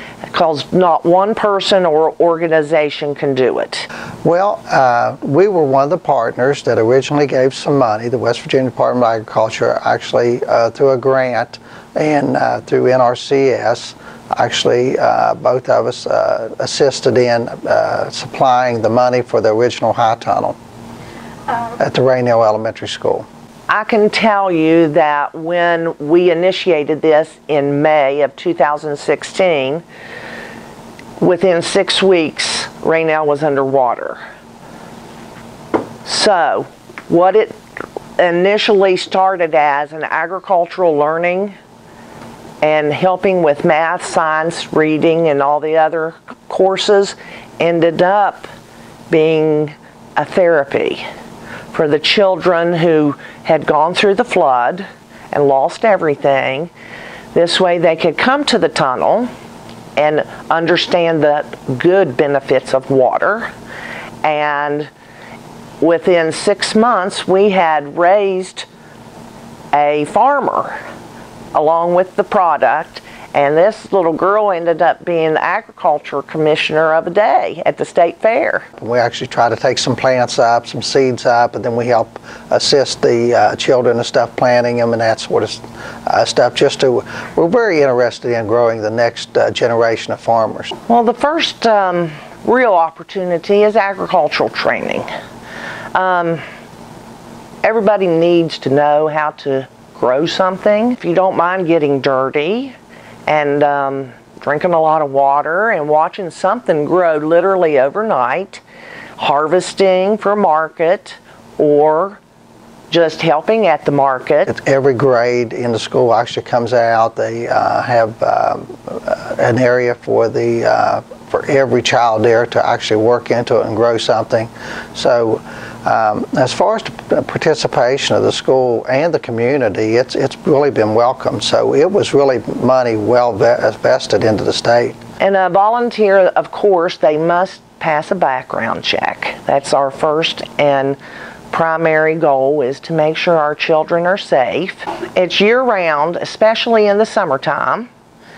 because not one person or organization can do it. Well, uh, we were one of the partners that originally gave some money. The West Virginia Department of Agriculture actually, uh, through a grant and uh, through NRCS, actually uh, both of us uh, assisted in uh, supplying the money for the original high tunnel at the Rainelle Elementary School. I can tell you that when we initiated this in May of 2016, within six weeks, Rainelle was underwater. So, what it initially started as an agricultural learning and helping with math, science, reading, and all the other courses ended up being a therapy for the children who had gone through the flood and lost everything. This way they could come to the tunnel and understand the good benefits of water. And within six months, we had raised a farmer along with the product and this little girl ended up being the agriculture commissioner of a day at the state fair. We actually try to take some plants up, some seeds up, and then we help assist the uh, children and stuff planting them and that sort of uh, stuff. Just to, we're very interested in growing the next uh, generation of farmers. Well, the first um, real opportunity is agricultural training. Um, everybody needs to know how to grow something. If you don't mind getting dirty, and um, drinking a lot of water and watching something grow literally overnight, harvesting for market or just helping at the market. Every grade in the school actually comes out. They uh, have uh, an area for the uh, for every child there to actually work into it and grow something. So um, as far as the participation of the school and the community, it's, it's really been welcomed. So it was really money well vested into the state. And a volunteer, of course, they must pass a background check. That's our first and primary goal is to make sure our children are safe. It's year round, especially in the summertime.